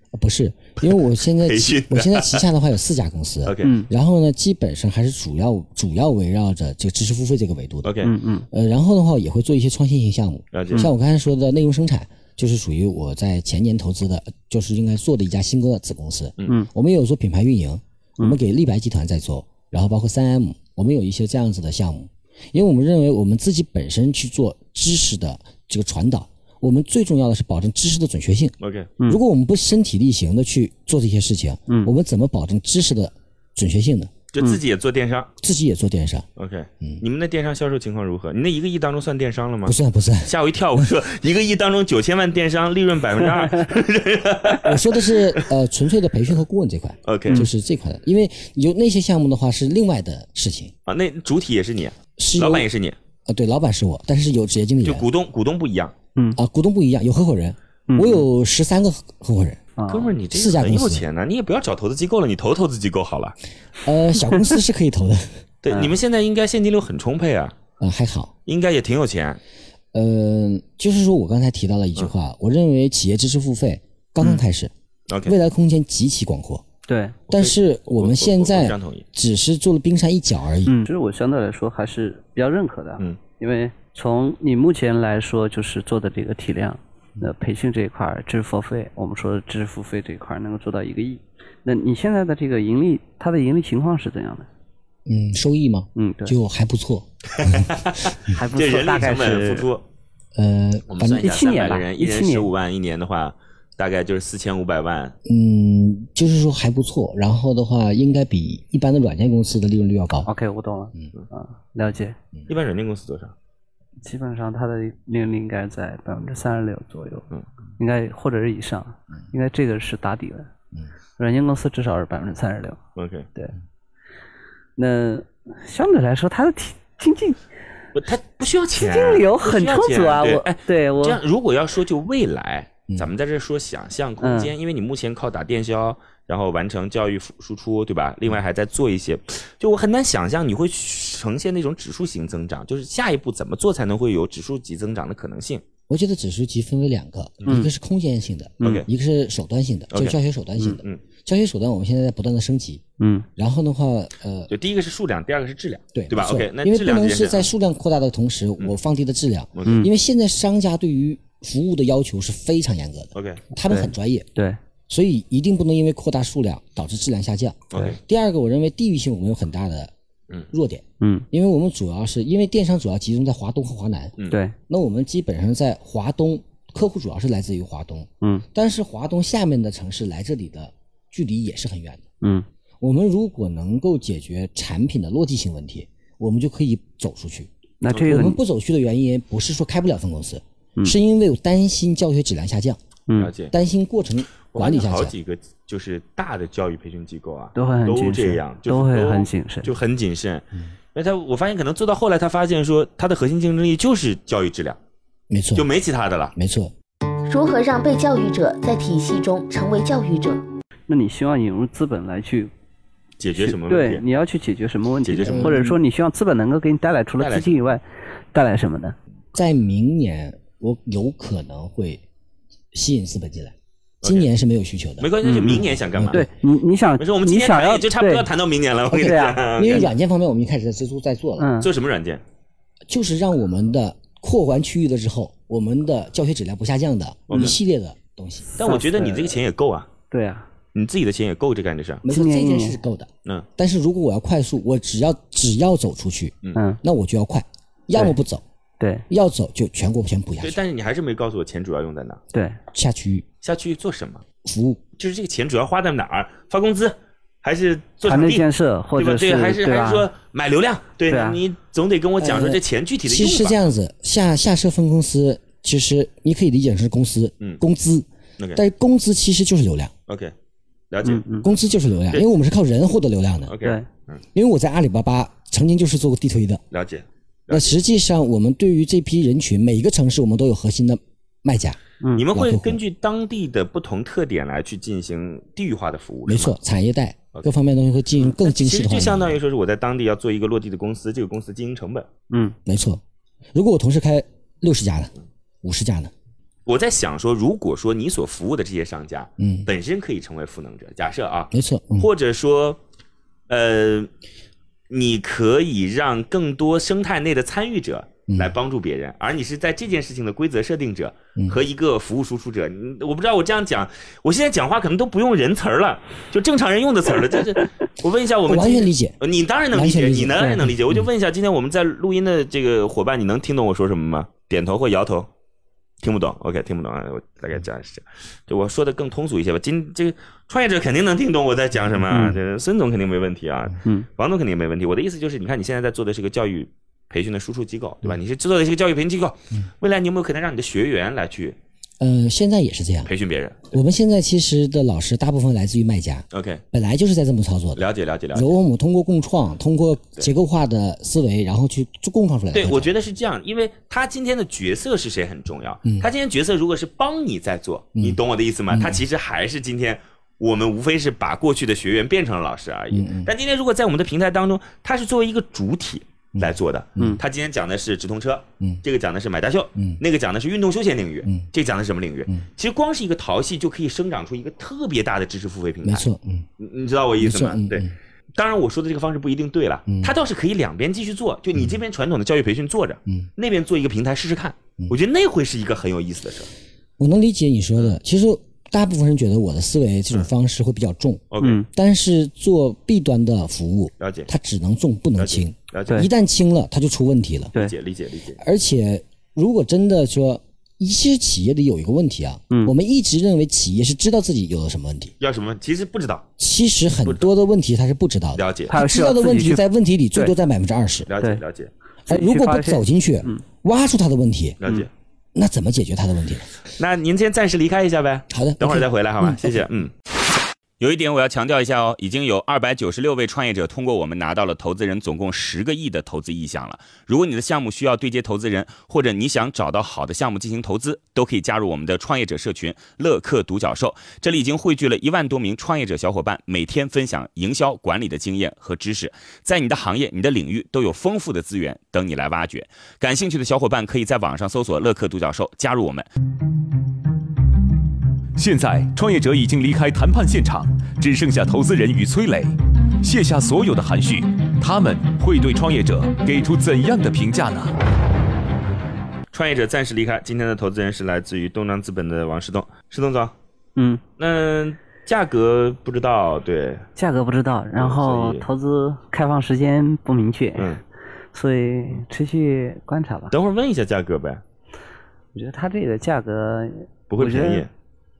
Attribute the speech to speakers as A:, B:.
A: 呃不是，因为我现在
B: 培训的
A: 旗我现在旗下的话有四家公司
B: OK
C: 嗯
A: 然后呢，基本上还是主要主要围绕着这个知识付费这个维度的。
B: OK
C: 嗯嗯
A: 呃，然后的话也会做一些创新型项目，
B: 了解
A: 像我刚才说的内容生产，就是属于我在前年投资的，呃就是应该做的一家新的子公司。
C: 嗯，
A: 我们有做品牌运营，我们给立白集团在做，然后包括三 M，我们有一些这样子的项目，因为我们认为我们自己本身去做知识的这个传导，我们最重要的是保证知识的准确性。
C: 嗯
B: OK
A: 如果我们不身体力行的去做这些事情，嗯，我们怎么保证知识的准确性呢？
B: 就自己也做电商。
A: 自己也做电商，
B: OK，你们的电商销售情况如何？你那一个亿当中算电商了吗
A: 不？算不算，
B: 吓我一跳！我 说一个亿当中九千万电商利润百分之 二。
A: 我说的是呃纯粹的培训和顾问这块
B: OK
A: 就是这块的，因为有那些项目的话是另外的事情，
B: 啊，那主体也是你，
A: 是
B: 老板也
A: 是
B: 是你，
A: 呃对，老板是我，但是有职业经理
B: 就
A: 人
B: 股东股东不一
C: 哦
B: 样。
A: 啊，股东不一样，有合伙人，我有十三个合合伙人，
C: 啊
B: 哥们儿，你这
A: 四
B: 个
A: 家
B: 很
A: 公
B: 有
A: 司
B: 钱呢，你也不要找投资机构了，你投投资机构好了。
A: 呃小公司是可以投的，
C: 嗯
B: 对，你们现在应该现金流很充沛啊，
A: 呃还好，
B: 应该也挺有钱。
A: 呃就是说我刚才提到了一句话，我认为企业知识付费刚刚开始，
B: 嗯 OK，
A: 未来空间极其广阔，
C: 对，
A: 但是我们现
B: 我非
A: 在
B: 常同意
A: 只是做了冰山一角而已。
C: 嗯，其实我相对来说还是比较认可的，
B: 嗯，
C: 因为从你目前来说，就是做的这个体量，
B: 嗯
C: 那培训这一块儿，知识付费，我们说的知识付费这一块儿能够做到一个亿，那你现在的这个盈利，它的盈利情况是怎样的？
A: 嗯，收益嘛，
C: 嗯，对，
A: 就还不错。
C: 还不
B: 这
C: 错，
B: 人
C: 大
B: 力
C: 概
B: 成本
C: 是
B: 付出，
A: 呃，
B: 我们
A: 反正
B: 算一下，
C: 17
B: 三
C: 年
B: 百
C: 吧
B: 个人，一人
C: 17
B: 十
C: 年
B: 五万，一年的话，大概就是四千五百万。
A: 嗯，就是说还不错。然后的话，应该比一般的软件公司的利润率要高。
C: OK，我懂了，嗯啊，了解，
B: 一般软件公司多少？
C: 基本上它的利润率应该在百分之三十六左右，嗯，应该或者是以上，
B: 嗯
C: 应该这个是打底了，嗯，软件公司至少是百分之三十六，
B: OK，
C: 对，那相对来说，它的体经济
B: 不，他不需要
C: 资
B: 钱，
C: 金流
B: 不需
C: 很
B: 要
C: 充足啊。
B: 钱对
C: 我
B: 哎，
C: 对我嗯
B: 这样如果要说就未来，咱们在这说想象空间，因为你目前靠打电销，然后完成教育输输出，对吧？另外还在做一些，就我很难想象你会呈现那种指数型增长，就是下一步怎么做才能会有指数级增长的可能性？
A: 我觉得指数级分为两个，一个是空间性的
C: 嗯
B: OK
A: 一个是手段性的，就
B: 嗯 OK
A: 教学手段性的。
B: 嗯嗯
A: 教学手段我们现在在不断的升级。
C: 嗯
A: 然后的话，呃，
B: 就第一个是数量，第二个是质量，
A: 对
B: 对吧
A: 没错
B: ？OK，那
A: 因为
B: 质
A: 不
B: 量这啊嗯
A: 能
B: 件
A: 是
B: 事
A: 在数量扩大的同时，我放低的质量，
B: 嗯
A: 因为现在商家对于服务的要求是非常严格的，
B: ，OK
A: 他们很专业，
C: 对
A: 所以一定不能因为扩大数量导致质量下降。
B: OK，
A: 第二个，我认为地域性我们有很大的
B: 嗯
A: 弱点，
C: 嗯
A: 因为我们主要是因为电商主要集中在华东和华南，
B: 嗯
C: 对
A: 那我们基本上在华东客户主要是来自于华东，
C: 嗯
A: 但是华东下面的城市来这里的距离也是很远的。
C: 嗯
A: 我们如果能够解决产品的落地性问题，我们就可以走出去。
C: 那这
A: 我
C: 个
A: 们不走去的原因不是说开不了分公司，是因为我担心教学质量下降，
C: 嗯
B: 了解。
A: 担心过程
B: 我
A: 管理
B: 看
A: 下
B: 好
A: 降。
B: 几个就是大的教育培训机构啊，
C: 都会很谨
B: 这
C: 慎
B: 样，就是
C: 都会很谨慎
B: 就很谨慎。
A: 嗯
B: 那他我发现可能做到后来，他发现说他的核心竞争力就是教育质量，
A: 没错
B: 就，没其他的了。
A: 没错。
D: 如何让被教育者在体系中成为教育者？
C: 那你希望引入资本来去
B: 解决什么
C: 对
B: 问
C: 你
B: 题？
C: 要去解决什么问题
B: 解决什么
C: 或者说你希望资本能够给你带来除
B: 带
C: 了
B: 来
C: 资金以外带来什么呢？
A: 在明年我有可能会吸引资本进来，今年是没有需求的。
B: 没关系，那就明年想干
A: 嗯
B: 嘛？
C: 对，你你想
B: 没事，我们今
C: 你
B: 天
C: 想
B: 谈
C: 要
B: 也就差不多
C: 嗯对
B: 谈到明年了。我跟你
C: 对啊
B: 讲，
A: 因为软件方面，我们一开始在最初在做了，
C: 嗯
B: 做什么软件？
A: 就是让我们的扩完区域了之后，我们的教学质量不下降的
B: 嗯
A: 一系列的东西。
B: 但我觉得你这个钱也够啊，
C: 对啊，
B: 你自己的钱也够这干这事儿。
A: 没错，
C: 今
A: 这
C: 年一
A: 件
C: 年
A: 事是够的。
B: 嗯，
A: 但是如果我要快速，我只要只要走出去，
C: 嗯
A: 那我就要快，要么
C: 对
A: 不走，
C: 对
A: 要走就全国全补下
B: 对，
A: 去，
B: 但是你还是没告诉我钱主要用在哪。
C: 对
A: 下区域。
B: 下去做什么？
A: 服务。
B: 就是这个钱主要花在哪儿？发工资还是做
C: 团
B: 场
C: 队
B: 地
C: 建？设或
B: 对吧？
C: 者
B: 对，还是
C: 对
B: 还
C: 吧
B: 是？说买流量？对
C: 对啊
B: 你你总得跟我讲说
A: 呃
B: 这钱具体的
A: 其
B: 用
A: 实是
B: 法。
A: 这样子，下下设分公司，其实你可以理解成是公司，
B: 嗯
A: 工资，
B: OK
A: 但是工资其实就是流量，
B: OK，了解。
C: 嗯嗯，
A: 工资就是流量，因为我们是靠人获得流量的。
B: OK，
C: 对，
A: 因为我在阿里巴巴曾经就是做过地推的，
B: 了解。
A: 那实际上我们对于这批人群，每一个城市我们都有核心的卖家，
C: 嗯
B: 你们会
A: 老客户
B: 根据当地的不同特点来去进行地域化的服务，
A: 没
B: 是吗
A: 错，。产业带
B: OK
A: 各方面的东西会进行更精
B: 其
A: 细
B: 实
A: 的化。
B: 就相当于说是我在当地要做一个落地的公司，这个公司经营成本。
C: 嗯
A: 没错。如果我同时开六十家的，五十家的，
B: 我在想说，如果说你所服务的这些商家，
A: 嗯
B: 本身可以成为赋能者，假设啊，
A: 没错，嗯，
B: 或者说，呃，你可以让更多生态内的参与者
A: 嗯
B: 来帮助别人，而你是在这件事情的规则设定者
A: 嗯
B: 和一个服务输出者。你我不知道我这样讲，我现在讲话可能都不用人词儿了，就正常人用的词儿了。就是我问一下，我们
A: 我完全
B: 今
A: 理解
B: 呃你当然能理解，
A: 完全理解
B: 你当然能理解。我就
A: 嗯
B: 问一下，今天我们在录音的这个伙伴，你能听懂我说什么吗？点头或摇头。听不懂，OK，听不懂啊，我大概讲一下，就我说的更通俗一些吧。今这个创业者肯定能听懂我在讲什么啊，
C: 嗯
B: 这孙总肯定没问题啊，
C: 嗯，
B: 王总肯定没问题。我的意思就是，你看你现在在做的是一个教育培训的输出机构，
A: 嗯
B: 对吧？你是做的是一个教育培训机构，未来你有没有可能让你的学员来去
A: 呃，现在也是这样。
B: 培训别人
A: 我们现在其实的老师大部分来自于卖家，
B: ？OK，
A: 本来就是在这么操作的。
B: 了解了解了
A: 由
B: 解。
A: 我们通过共创，通过结构化的思维，然后去做共创出来的
B: 对，
A: 商家。
B: 我觉得是这样，因为他今天的角色是谁很重要。
A: 嗯
B: 他今天角色如果是帮你在做，你懂我的意思吗？他其实还是今天我们无非是把过去的学员变成了老师而
A: 嗯
B: 已。但今天如果在我们的平台当中，他是作为一个主体来做的。
C: 嗯
B: 他今天讲的是直通车，
A: 嗯
B: 这个讲的是买大秀，
A: 嗯
B: 那个讲的是运动休闲领域，
A: 嗯
B: 这个讲的是什么领域？其实光是一个淘系就可以生长出一个特别大的知识付费平台。
A: 没错，嗯，
B: 你你知道我意思吗
A: 没错嗯？
B: 对
A: 嗯，
B: 当然我说的这个方式不一定对了，他倒是可以两边继续做，就你这边传统的教育培训做着，
A: 嗯
B: 那边做一个平台试试看，我觉得那会是一个很有意思的事儿。
A: 我能理解你说的。其实大部分人觉得我的思维这种方式会比较重，
B: OK，
C: 嗯
A: 但是做 B 端的服务，
B: 了解，
A: 它只能重不能轻，
B: 了解，
C: 对
A: 一旦轻了它就出问题了。
B: 理
C: 对，
B: 解，理解，理解。
A: 而且如果真的说，其实企业里有一个问题啊，
C: 嗯
A: 我们一直认为企业是知道自己有了什么问题，
B: 要什么？其实不知道，
A: 其实很多的问题它是不知道的。
B: 了解，
C: 他
A: 知道的问题在问题里最多占百分之二十，
B: 了解，
C: 对
B: 了解，
A: 而如果不走进去，
B: 嗯
A: 挖出他的问题，
B: 了解。
A: 那怎么解决他的问题呢？
B: 那您先暂时离开一下呗。
A: 好的
B: 等会儿
A: OK
B: 再回来好吗？
A: 嗯
B: 谢谢，嗯。有一点我要强调一下哦，已经有二百九十六位创业者通过我们拿到了投资人总共十个亿的投资意向了。如果你的项目需要对接投资人，或者你想找到好的项目进行投资，都可以加入我们的创业者社群“乐客独角兽”。这里已经汇聚了一万多名创业者小伙伴，每天分享营销管理的经验和知识，在你的行业、你的领域都有丰富的资源等你来挖掘。感兴趣的小伙伴可以在网上搜索“乐客独角兽”，加入我们。
E: 现在，创业者已经离开谈判现场，只剩下投资人与崔磊。卸下所有的含蓄，他们会对创业者给出怎样的评价呢？
B: 创业者暂时离开。今天的投资人是来自于东张资本的王石东，石东总。
C: 嗯，
B: 那价格不知道，对，
C: 价格不知道，然
B: 所
C: 后
B: 以
C: 投资开放时间不明确，
B: 嗯，
C: 所以持续观察吧。
B: 等会儿问一下价格呗，
C: 我觉得它这个价格
B: 不会
C: 我觉得
B: 便宜。